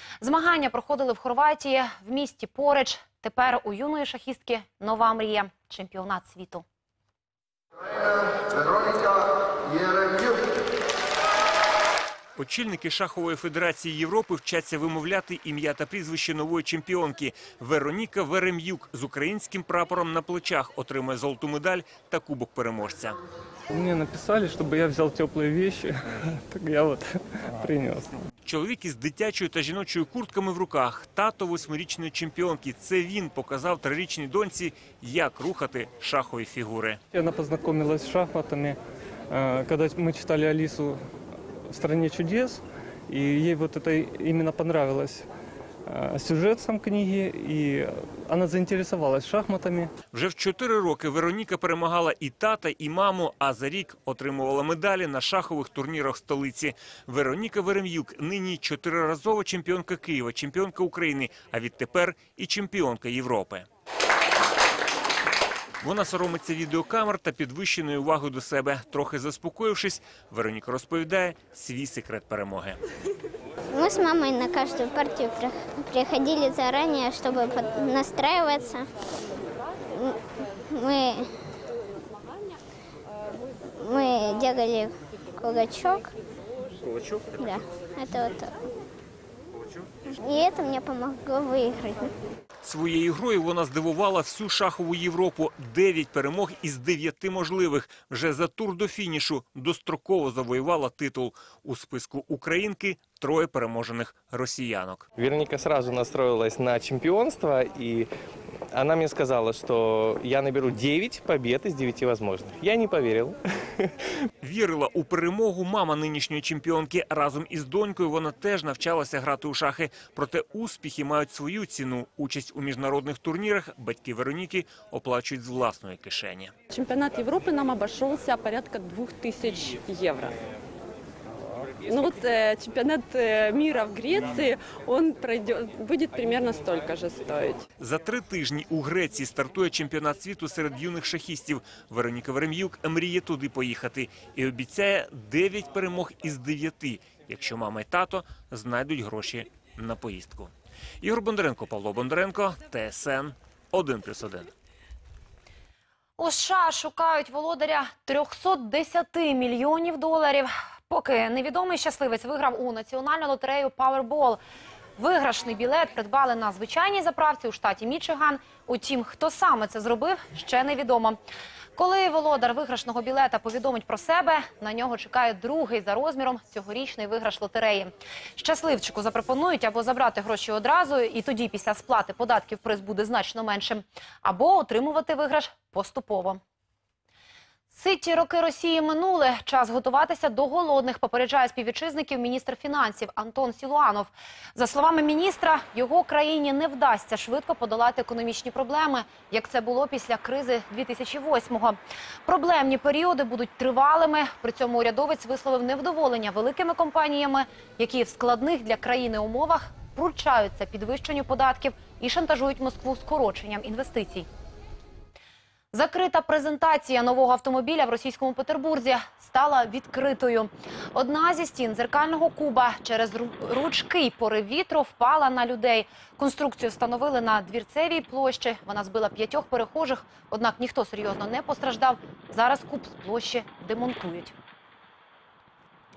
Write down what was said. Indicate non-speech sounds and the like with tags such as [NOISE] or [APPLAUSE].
Змагання проходили в Хорватії, в місті Порич. Тепер у юної шахістки нова мрія – чемпіонат світу. Очільники шахової федерації Європи вчаться вимовляти ім'я та прізвище нової чемпіонки. Вероніка Верем'юк з українським прапором на плечах отримає золоту медаль та кубок переможця. Мені написали, щоб я взяв теплі речі, [LAUGHS] так я от приніс. Чоловік із дитячою та жіночою куртками в руках, тато восьмирічної чемпіонки. Це він показав трирічній доньці, як рухати шахові фігури. Вона познайомилася з шахматами. Е, коли ми читали Алісу «Стране чудес», и ей вот это именно понравилось э, сюжет сам книги, и она заинтересовалась шахматами. Вже в чотири роки Вероніка перемагала і тата, і маму, а за рік отримувала медалі на шахових турнірах столиці. Вероніка Верем'юк нині чотириразова чемпіонка Києва, чемпіонка України, а відтепер і чемпіонка Європи. Вона соромиться відеокамер та підвищеної уваги до себе. Трохи заспокоївшись, Вероніка розповідає свій секрет перемоги. Ми з мамою на кожну партію приходили зарані, щоб настраюватися. Ми мы делали кулачок. Кулачок? Да, это вот. И это мне помогло выиграть. Своєю грою вона здивувала всю шахову Європу. Дев'ять перемог із дев'яти можливих. Вже за тур до фінішу достроково завоювала титул. У списку українки троє переможених росіянок. Вероника сразу настроилась на чемпионство, и она мне сказала, что я наберу 9 побед из 9 возможных. Я не поверил. Вірила у перемогу мама нинішньої чемпіонки. Разом із донькою вона теж навчалася грати у шахи. Проте успіхи мають свою ціну. Участь у міжнародних турнірах батьки Вероніки оплачують з власної кишені. Чемпионат Европы нам обошелся порядка 2000 евро. Ну вот э, чемпионат э, мира в Греции, он пройдет, будет примерно столько же стоить. За три тижні у Греції стартує чемпіонат світу серед юних шахістів. Вероніка Верем'юк мріє туди поїхати і обіцяє 9 перемог із 9, якщо мама і тато знайдуть гроші на поїздку. Ігор Бондаренко, Павло Бондаренко, ТСН 1+,1. У США шукають володаря 310 мільйонів доларів. Поки невідомий щасливець виграв у національну лотерею Powerball. Виграшний білет придбали на звичайній заправці у штаті Мічиган. Утім, хто саме це зробив, ще невідомо. Коли володар виграшного білета повідомить про себе, на нього чекає другий за розміром цьогорічний виграш лотереї. Щасливчику запропонують або забрати гроші одразу, і тоді після сплати податків приз буде значно меншим, або отримувати виграш поступово. Ситі роки Росії минули. Час готуватися до голодних, попереджає співвітчизників міністр фінансів Антон Сілуанов. За словами міністра, його країні не вдасться швидко подолати економічні проблеми, як це було після кризи 2008-го. Проблемні періоди будуть тривалими. При цьому урядовець висловив невдоволення великими компаніями, які в складних для країни умовах пручаються підвищенню податків і шантажують Москву скороченням інвестицій. Закрита презентація нового автомобіля в російському Петербурзі стала відкритою. Одна зі стін зеркального куба через ручки пори вітру впала на людей. Конструкцію встановили на двірцевій площі. Вона збила п'ятьох перехожих, однак ніхто серйозно не постраждав. Зараз куб з площі демонтують.